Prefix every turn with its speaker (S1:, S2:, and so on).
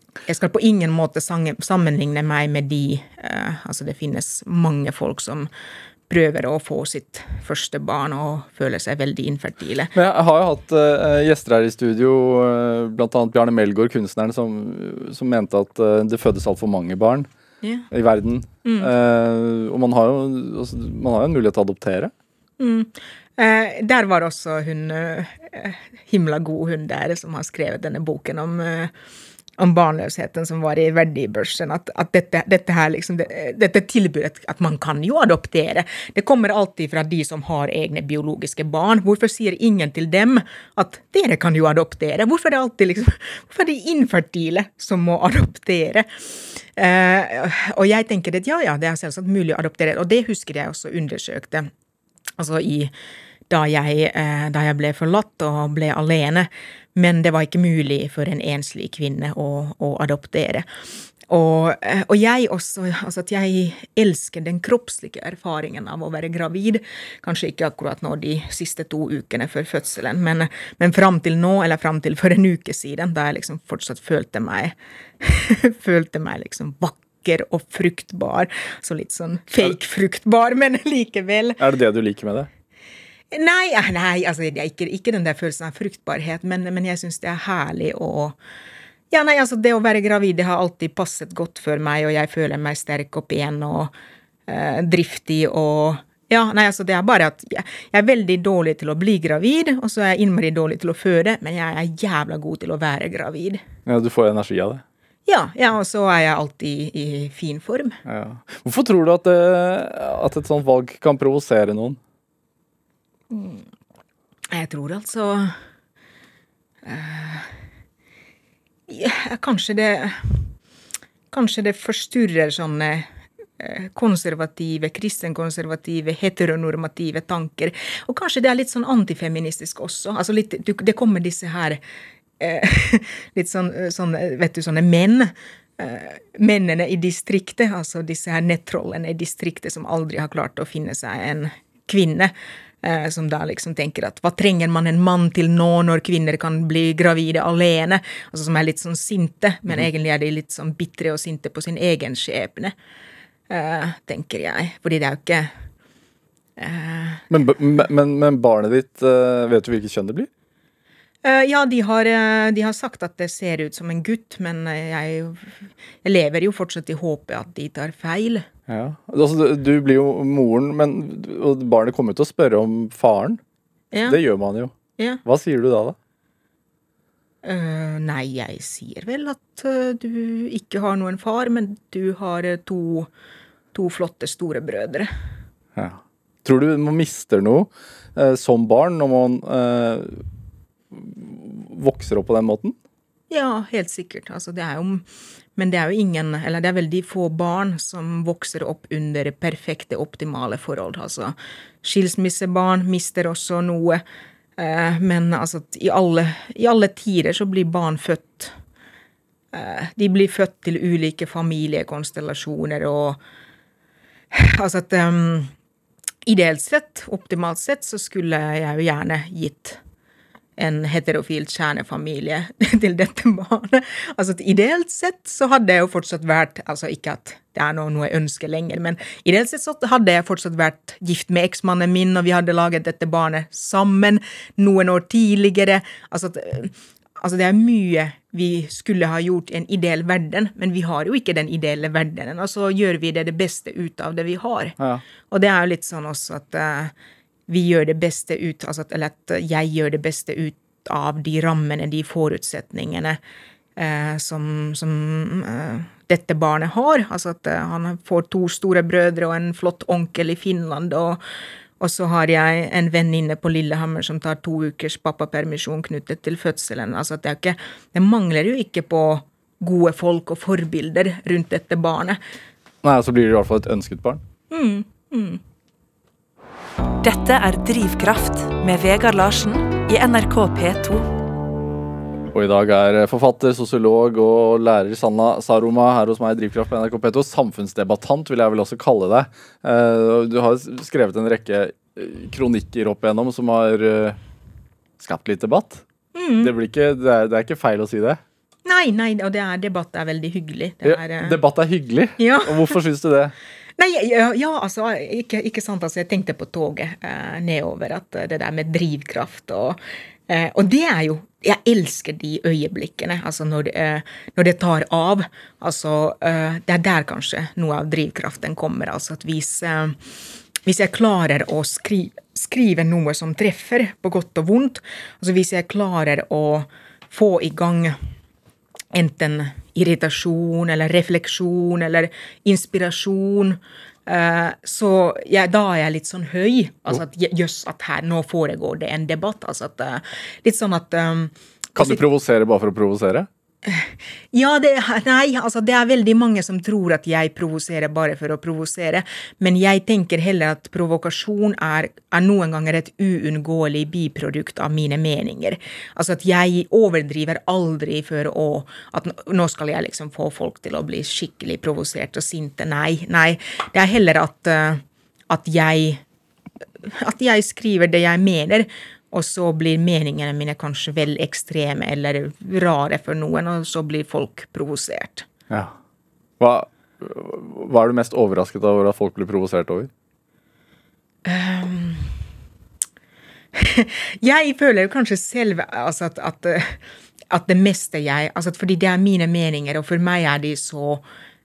S1: jeg skal på ingen måte sammenligne meg med de Altså, det finnes mange folk som prøver å få sitt første barn og føler seg veldig infertile.
S2: Men jeg har jo hatt uh, gjester her i studio, uh, bl.a. Bjarne Melgaard, kunstneren, som, som, mente at uh, det fødes altfor mange barn yeah. i verden. Mm. Uh, og man har, jo, altså, man har jo en mulighet til å adoptere.
S1: Mm. der var også hun himla god, hun der som har skrevet denne boken om om barnløsheten som var i verdibørsen. At, at dette, dette, her liksom, det, dette tilbudet at man kan jo adoptere. Det kommer alltid fra de som har egne biologiske barn. Hvorfor sier ingen til dem at dere kan jo adoptere? Hvorfor er det alltid liksom, hvorfor er det infertile som må adoptere? Eh, og jeg tenker at ja, ja, det er selvsagt mulig å adoptere. Og det husker jeg også undersøkte. Altså i da jeg, uh, da jeg ble forlatt og ble alene men det var ikke mulig for en enslig kvinne å, å adoptere. Og, eh, og, jeg også, altså at jeg elsker den kroppslige erfaringen av å være gravid. Kanskje ikke akkurat nå de siste to ukene før fødselen, men, men fram til nå, eller fram til for en uke siden, da jeg liksom fortsatt følte meg følte meg liksom vakker og fruktbar. Så litt sånn fake fruktbar, men likevel.
S2: Er det det du liker med det?
S1: Nei, nei altså, det er ikke, ikke, den der følelsen av fruktbarhet, men, men jeg syns det er herlig å Ja, nei, altså, det å være gravid, det har alltid passet godt for meg, og jeg føler meg sterk opp igjen og eh, driftig og ja, nei, altså det er bare at jeg, jeg, er veldig dårlig til å bli gravid, og så er jeg innmari dårlig til å føde, men jeg er jævla god til å være gravid.
S2: Ja, Du får energi av det?
S1: Ja, ja og så er jeg alltid i fin form.
S2: Ja. Hvorfor tror du at, det, at et sånt valg kan provosere noen?
S1: Jeg tror altså uh, ja, Kanskje det Kanskje det forstyrrer sånne eh, konservative, kristenkonservative, heteronormative tanker. Og kanskje det er litt sånn antifeministisk også. Altså litt, det kommer disse her eh, litt sånn, sånn, vet du, sånne menn. Eh, mennene i distriktet, altså disse her nettrollene i distriktet som aldri har klart å finne seg en kvinne. Eh, som da liksom tenker at hva trenger man en mann til nå, når kvinner kan bli gravide alene? Altså som er litt sånn sinte, men mm. egentlig er de litt sånn bitre og sinte på sin egen skjebne. eh, tenker jeg. Fordi det er jo ikke eh,
S2: Men, men, men barnet ditt, eh, vet du hvilket kjønn det blir?
S1: Ja, de har, de har sagt at det ser ut som en gutt, men jeg, jeg lever jo fortsatt i håpet at de tar feil.
S2: Ja. Altså, du, blir jo moren, men og barnet kommer til å spørre om faren.
S1: Ja,
S2: Det gjør man jo.
S1: ja.
S2: Hva sier du da, da?
S1: Uh, nei, jeg sier vel at uh, du ikke har noen far, men du har uh, to, to flotte storebrødre.
S2: Ja. Tror du man mister noe som barn når man vokser opp på den måten?
S1: Ja, helt sikkert. Altså, det er jo, men det er jo ingen, eller det er veldig få barn som vokser opp under perfekte, optimale forhold. Altså, skilsmissebarn mister også noe. Eh, men altså, i alle, i alle tider så blir barn født eh, De blir født til ulike familiekonstellasjoner og Altså at um, Ideelt sett, optimalt sett, så skulle jeg jo gjerne gitt en heterofilt kjernefamilie til dette barnet. Altså Ideelt sett så hadde jeg jo fortsatt vært altså Ikke at det er noe, noe jeg ønsker lenger, men ideelt sett så hadde jeg fortsatt vært gift med eksmannen min, og vi hadde laget dette barnet sammen noen år tidligere. Altså, øh, altså Det er mye vi skulle ha gjort i en ideell verden, men vi har jo ikke den ideelle verdenen. Og så gjør vi det det beste ut av det vi har.
S2: Ja.
S1: Og det er jo litt sånn også at eh, vi gjør det beste ut altså Eller at jeg gjør det beste ut av de rammene, de forutsetningene eh, som, som eh, dette barnet har. Altså at eh, han får to store brødre og en flott onkel i Finland. og og så har jeg en venninne på Lillehammer som tar to ukers pappapermisjon knyttet til fødselen. Altså at det, ikke, det mangler jo ikke på gode folk og forbilder rundt dette barnet.
S2: Nei, så blir det i hvert fall et ønsket barn.
S3: Dette er Drivkraft med Vegard Larsen i NRK P2.
S2: Og i dag er forfatter, sosiolog og lærer Sanna Saroma her hos meg i Drivkraft på NRK P2. Samfunnsdebattant vil jeg vel også kalle deg. Eh, Du har skrevet en rekke eh, kronikker opp igjennom som har eh, skapt litt debatt. Det, blir ikke, det, er, det er ikke feil å si det.
S1: Nei, nei, og det er, debatt er veldig hyggelig. Det er,
S2: Ja,
S1: eh,
S2: Debatt er hyggelig.
S1: Ja.
S2: Og hvorfor syns du det?
S1: Nei, ja, altså, ikke, ikke sant, altså, jeg tenkte på toget eh, nedover, at eh, det der med drivkraft og eh, Og det er jo Jeg elsker de øyeblikkene, altså når eh, når det tar av. Altså, eh, det er der kanskje noe av drivkraften kommer. Altså at hvis, eh, hvis jeg klarer å skrive, skrive noe som treffer, på godt og vondt, altså hvis jeg klarer å få i gang enten irritasjon eller refleksjon eller inspirasjon. eh, så jeg, da er jeg litt sånn høy. Altså at jøss, at her nå foregår det en debatt. Altså at eh, Litt sånn at um,
S2: Kan du provosere bare for å provosere?
S1: Ja, det, nei, altså det er veldig mange som tror at jeg provoserer bare for å provosere, men jeg tenker heller at provokasjon er, er noen ganger et uunngåelig biprodukt av mine meninger. Altså at jeg overdriver aldri for å At nå skal jeg liksom få folk til å bli skikkelig provosert og sinte. Nei, nei. Det er heller at, eh, at jeg at jeg skriver det jeg mener, og så blir meningene mine kanskje vel ekstreme eller rare for noen, og så blir folk provosert.
S2: Ja. Hva, hva er du mest overrasket over at folk blir provosert over?
S1: Jeg føler kanskje selv altså at, at, at det meste jeg altså Fordi det er mine meninger, og for meg er de så